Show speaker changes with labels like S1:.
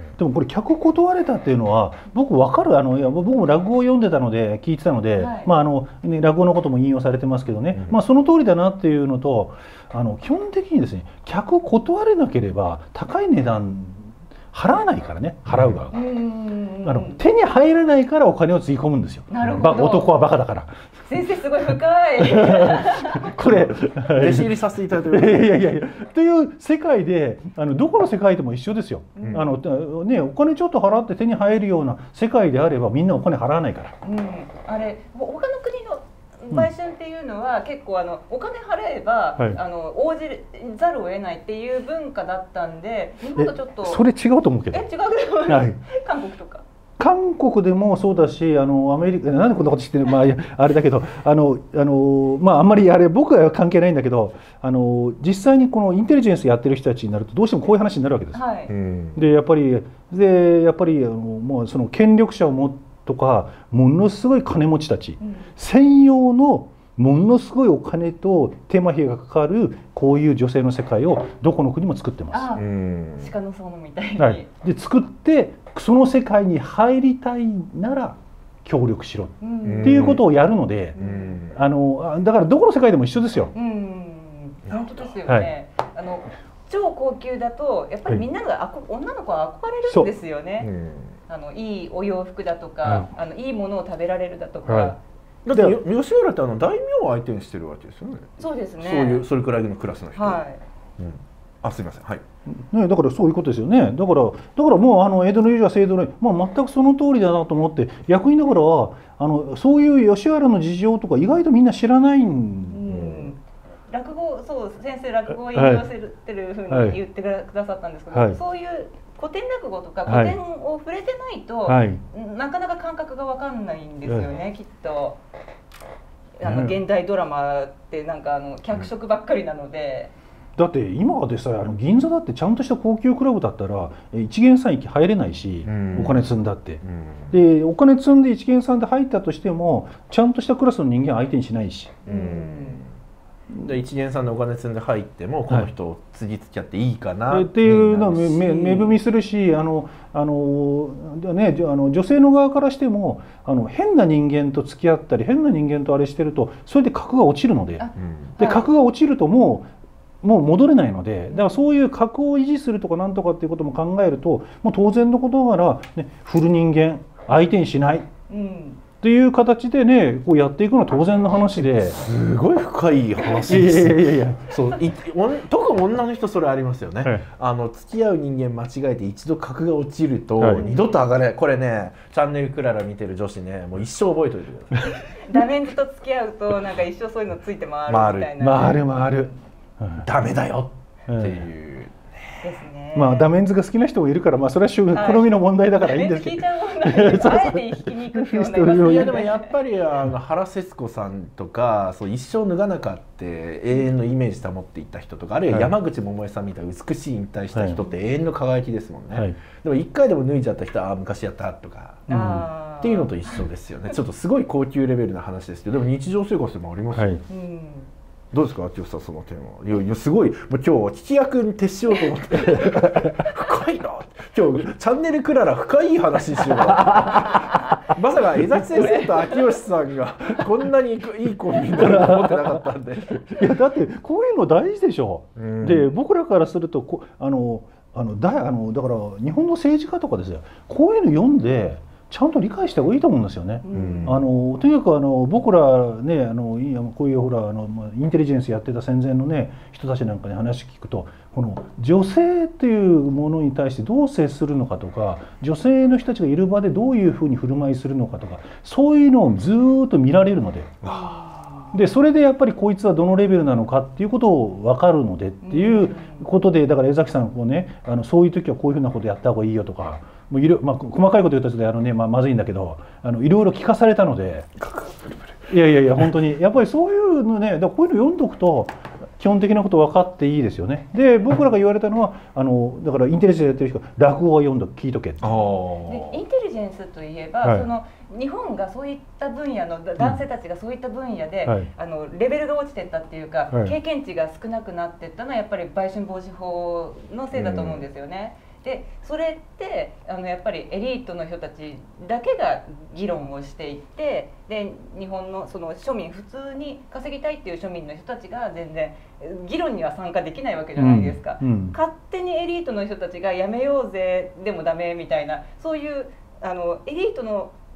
S1: でもこれ客断れたっていうのは僕分かる。あのいや僕も落語を読んでたので聞いてたので、
S2: はい。
S1: まああのね、落語のことも引用されてますけどね、まあ、その通りだなっていうのとあの基本的にですね客を断れなければ高い値段払わないからね払う側が。
S2: うん。
S1: あの手に入らないからお金をつぎ込むんですよ。
S2: なるほど。
S1: バカ男はバカだから。
S2: 先生すごい深い。
S1: これ。
S3: 弟子入りさせていただい
S1: い
S3: て
S1: やいやいやいや。という世界であのどこの世界でも一緒ですよ、
S3: うん。
S1: あのね、お金ちょっと払って手に入るような世界であればみんなお金払わないから。
S2: うん、あれほ他の国の売春っていうのは、結構あのお金払えば、
S1: はい。
S2: あの応じざるを得ないっていう文化だったんで日本とちょっと
S1: それ違うと思うけど。
S2: え違うで
S1: はい。
S2: 韓国とか。
S1: 韓国でもそうだしあのアメリカなんでこんなこと知ってる、まああれだけどあのあの、まあ、あんまりあれ僕は関係ないんだけどあの実際にこのインテリジェンスやってる人たちになるとどうしてもこういう話になるわけです。
S2: はい、
S3: うん。
S1: でやっぱりでやっぱりあのもうその権力者をもとかものすごい金持ちたち。
S2: うん。
S1: 専用のものすごいお金と手間費がかかるこういう女性の世界をどこの国も作ってま
S2: あ
S3: う、ん。
S2: 鹿の園みたいに、
S1: す。はい、で作ってその世界に入りたいなら協力しろ
S2: うん。
S1: っていうことをやるので、
S3: うん。
S1: あのあだからどこの世界でも一緒ですよ。
S2: うん。本当ですよ
S1: は
S2: ね、あの超高級だとやっぱりみんながあこ女の子は憧れるんですよね、
S3: うん
S2: あのいいお洋服だとか、
S1: は
S2: あのいいものを食べられるだとか、
S1: は
S3: だってよ吉原ってあの大名を相手にしてるわけですよね。
S2: そうですね。
S3: そういうそれくらいのクラスの人、
S2: はい。
S3: うん。あすみません。はい。
S1: ね、だからそういうことですよね。だからだからもうあの江戸の遊女は制度の、まあ、全くその通りだなと思って逆にだからはあのそういう吉原の事情とか意外とみんな知らないん
S2: うん。落語そう先生落語を引
S1: はい。
S2: 用せてるふうに言ってくださったんですけど、
S1: はい。
S2: そういう古典落語とか
S1: はい。
S2: 古典を触れてないと、
S1: はい。
S2: なかなか感覚がわかんないんですよね、きっと。あの
S1: うん
S2: 現代ドラマってなんかあの脚色ばっかりなので、
S1: だって今でさあの銀座だってちゃんとした高級クラブだったらえ一元さん入れないし、
S3: うん。
S1: お金積んだって。
S3: うん。
S1: でお金積んで一元さんで入ったとしてもちゃんとしたクラスの人間相手にしないし。
S3: うんで一元さんのお金積んで入ってもこの人を次付き合っていいかな
S1: っていうのは目踏みするしあのあの、ね、じゃあの女性の側からしてもあの変な人間と付き合ったり変な人間とあれしてるとそれで格が落ちるので。
S2: あ
S3: うん。
S1: で
S2: はい。
S1: 格が落ちるともうもう戻れないので。だからそういう格を維持するとかなんとかっていうことも考えるともう当然のことながら、ね、振る人間相手にしない
S2: うん
S1: っていう形でねこうやっていくのは当然の話で。
S3: すごい深い話
S1: いや
S3: です。
S1: いやいやいや
S3: そういおん特に女の人それありますよね、
S1: はい。
S3: あの付き合う人間間違えて一度格が落ちると、
S1: はい。
S3: 二度と上がれこれねチャンネルクララ見てる女子ねもう一生覚えておいてください
S2: ダメンズと付き合うとなんか一生そういうのついて回るみたいな、
S1: 回る回る、うん
S3: ダメだよっていう、
S2: ですね
S1: まあダメンズが好きな人もいるからまあそれは好みの問題だからいいんですけど。
S2: い
S3: やでもやっぱりあの原節子さんとかそう一生脱がなかって永遠のイメージ保っていった人とかあるいは
S1: はい。
S3: 山口百恵さんみたいな美しい引退した人って永遠の輝きですもんね、
S1: はい。
S3: でも一回でも脱いじゃった人はああ昔やったとかっていうのと一緒ですよね。ちょっとすごい高級レベルな話ですけどでも日常生活でもありますよ、
S1: はい。
S2: うん
S3: どうですか秋吉さんそのテーマいやいやすごい。もう今日聞き役に徹しようと思って。深いな。今日チャンネルクララ深い話しよう。まさか江崎先生と秋吉さんがこんなにいいコンビになると思ってなかったんで。
S1: いやだってこういうの大事でしょ、
S3: うん。
S1: で僕らからするとこあのあのだあのだから日本の政治家とかですよ。こういうの読んでちゃんと理解した方がいいと思うんですよね。
S3: ん
S1: あのとにかくあの僕らねあのいやこういうほらあのまあインテリジェンスやってた戦前のね人たちなんかに話聞くとこの女性っていうものに対してどう接するのかとか女性の人たちがいる場でどういうふうに振る舞いするのかとかそういうのをずーっと見られるので。でそれでやっぱりこいつはどのレベルなのかっていうことを分かるのでっていうことでだから江崎さんこうねあのそういう時はこういうふうなことやった方がいいよとかもういろ、まあ、細かいこと言うとちょっとあの、ねまあ、まずいんだけどあのいろいろ聞かされたので。いやいやいや本当に。やっぱりそういうのねだこういうの読んどくと基本的なこと分かっていいですよね。で僕らが言われたのはあのだからインテリジェンスやってる人が落語を読んどく聞いとけって。
S2: でインテリジェンスといえば、
S1: はい。
S2: その日本がそういった分野のだ男性たちがそういった分野で、
S1: はい。
S2: あのレベルが落ちてったっていうか、
S1: はい。
S2: 経験値が少なくなってったのはやっぱり売春防止法のせいだと思うんですよね。でそれってあのやっぱりエリートの人たちだけが議論をしていってで日本のその庶民普通に稼ぎたいっていう庶民の人たちが全然議論には参加できないわけじゃないですか。
S1: うんうん
S2: 勝手にエリートの人たちがやめようぜでもダメみたいなそういうあのエリートの